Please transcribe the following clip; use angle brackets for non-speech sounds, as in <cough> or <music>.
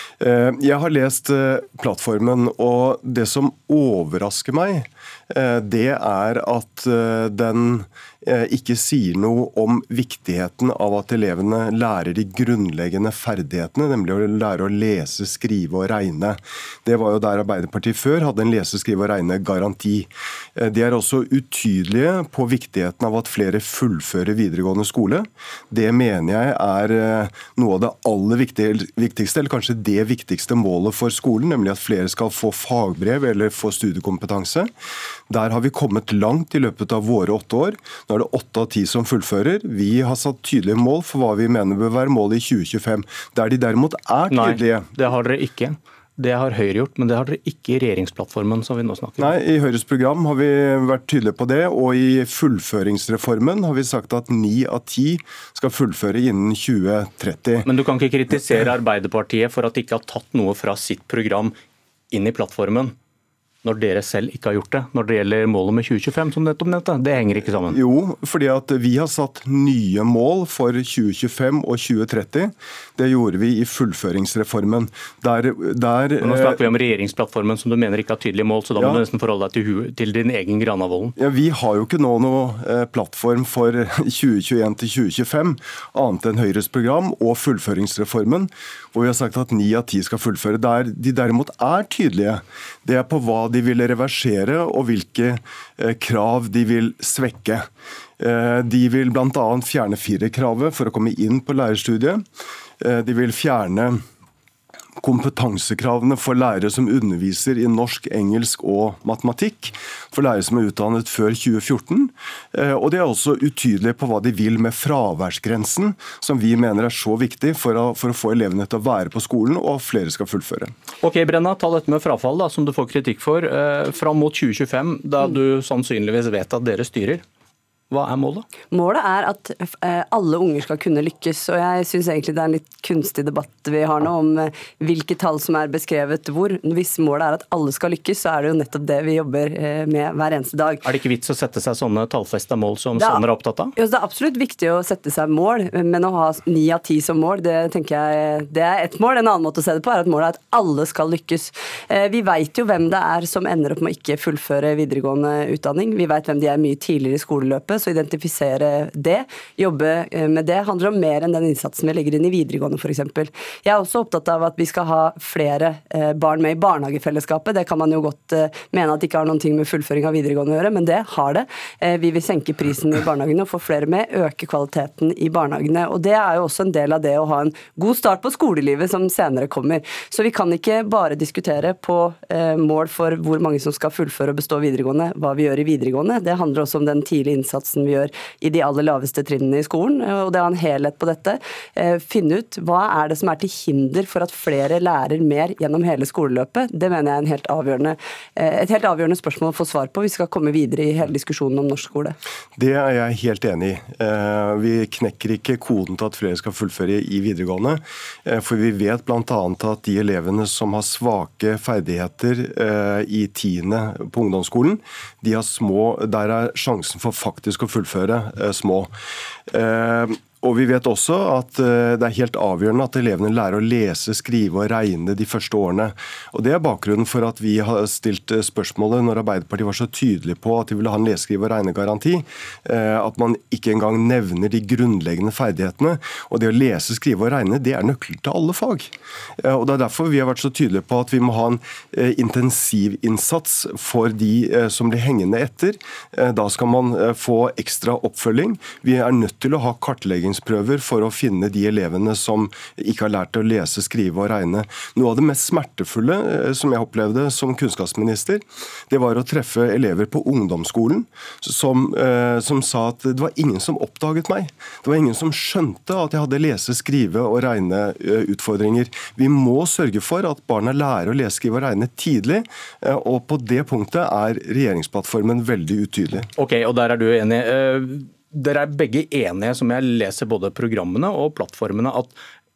Jeg har lest plattformen, og det som overrasker meg, det er at den Eh, ikke sier noe om viktigheten av at elevene lærer de grunnleggende ferdighetene, nemlig å lære å lese, skrive og regne. Det var jo der Arbeiderpartiet før hadde en lese-, skrive- og regne-garanti. de er også utydelige på viktigheten av at flere fullfører videregående skole. Det mener jeg er eh, noe av det aller viktigste, eller kanskje det viktigste målet for skolen, nemlig at flere skal få fagbrev eller få studiekompetanse. Der har vi kommet langt i løpet av våre åtte år. Nå er det åtte av ti som fullfører. Vi har satt tydelige mål for hva vi mener bør være målet i 2025. Der de derimot er tydelige Nei, det har dere ikke. Det har Høyre gjort, men det har dere ikke i regjeringsplattformen. som vi nå snakker om. Nei, I Høyres program har vi vært tydelige på det, og i fullføringsreformen har vi sagt at ni av ti skal fullføre innen 2030. Men du kan ikke kritisere Arbeiderpartiet for at de ikke har tatt noe fra sitt program inn i plattformen når dere selv ikke har gjort det, når det gjelder målet med 2025, som nettopp nevnte? Det henger ikke sammen? Jo, fordi at vi har satt nye mål for 2025 og 2030. Det gjorde vi i fullføringsreformen. Der, der, nå snakker vi om regjeringsplattformen som du mener ikke har tydelige mål, så da må ja, du nesten forholde deg til, til din egen Granavolden. Ja, Vi har jo ikke nå noe eh, plattform for <laughs> 2021 til 2025, annet enn Høyres program og fullføringsreformen, hvor vi har sagt at ni av ti skal fullføre. Der de derimot er tydelige, det er på hva de vil reversere og hvilke eh, krav de vil svekke. Eh, de vil bl.a. fjerne firerkravet for å komme inn på lærerstudiet. Eh, de vil fjerne kompetansekravene for lærere som underviser i norsk, engelsk og matematikk, for lærere som er utdannet før 2014. Eh, og de er også utydelige på hva de vil med fraværsgrensen, som vi mener er så viktig for å, for å få elevene til å være på skolen, og at flere skal fullføre. Ok, Brenna, Ta dette med frafall, da, som du får kritikk for. Eh, fram mot 2025, da du sannsynligvis vet at dere styrer. Hva er målet? Målet er at eh, alle unger skal kunne lykkes. og Jeg syns egentlig det er en litt kunstig debatt vi har nå om eh, hvilke tall som er beskrevet hvor. Hvis målet er at alle skal lykkes, så er det jo nettopp det vi jobber eh, med hver eneste dag. Er det ikke vits å sette seg sånne tallfesta mål som Sanner er opptatt av? Jo, det er absolutt viktig å sette seg mål, men å ha ni av ti som mål, det tenker jeg det er ett mål. En annen måte å se det på er at målet er at alle skal lykkes. Vi veit jo hvem det er som ender opp med å ikke fullføre videregående utdanning. Vi veit hvem de er mye tidligere i skoleløpet så identifisere det, jobbe med det, handler om mer enn den innsatsen vi legger inn i videregående f.eks. Jeg er også opptatt av at vi skal ha flere barn med i barnehagefellesskapet. Det kan man jo godt mene at ikke har noen ting med fullføring av videregående å gjøre, men det har det. Vi vil senke prisen i barnehagene og få flere med, øke kvaliteten i barnehagene. og Det er jo også en del av det å ha en god start på skolelivet som senere kommer. Så vi kan ikke bare diskutere på eh, mål for hvor mange som skal fullføre og bestå videregående, hva vi gjør i videregående. Det handler også om den tidlige innsatsen vi gjør i de aller laveste trinnene i skolen. og Det ha en helhet på dette. Eh, finne ut hva er det som er til hinder for at flere lærer mer gjennom hele skoleløpet. Det mener jeg er helt eh, et helt avgjørende spørsmål å få svar på. Vi skal komme videre i hele diskusjonen om norsk skole. Det er jeg helt enig i. Vi knekker ikke koden til at flere skal fullføre i videregående. For vi vet bl.a. at de elevene som har svake ferdigheter eh, i tiende på ungdomsskolen, de har små, der er sjansen for faktisk å fullføre eh, små. Og Vi vet også at eh, det er helt avgjørende at elevene lærer å lese, skrive og regne de første årene. Og Det er bakgrunnen for at vi har stilt eh, spørsmålet når Arbeiderpartiet var så tydelig på at de ville ha en leseskrive- og regnegaranti, eh, at man ikke engang nevner de grunnleggende ferdighetene. Og Det å lese, skrive og regne det er nøkkelen til alle fag. Og Det er derfor vi har vært så tydelige på at vi må ha en intensivinnsats for de som blir hengende etter. Da skal man få ekstra oppfølging. Vi er nødt til å ha kartlegging opplæringsprøver for å finne de elevene som ikke har lært å lese, skrive og regne. Noe av det mest smertefulle eh, som jeg opplevde som kunnskapsminister, det var å treffe elever på ungdomsskolen som, eh, som sa at det var ingen som oppdaget meg. Det var ingen som skjønte at jeg hadde lese-, skrive- og regne-utfordringer. Vi må sørge for at barna lærer å lese, skrive og regne tidlig, eh, og på det punktet er regjeringsplattformen veldig utydelig. Ok, og der er du enig. Dere er begge enige, som jeg leser både programmene og plattformene, at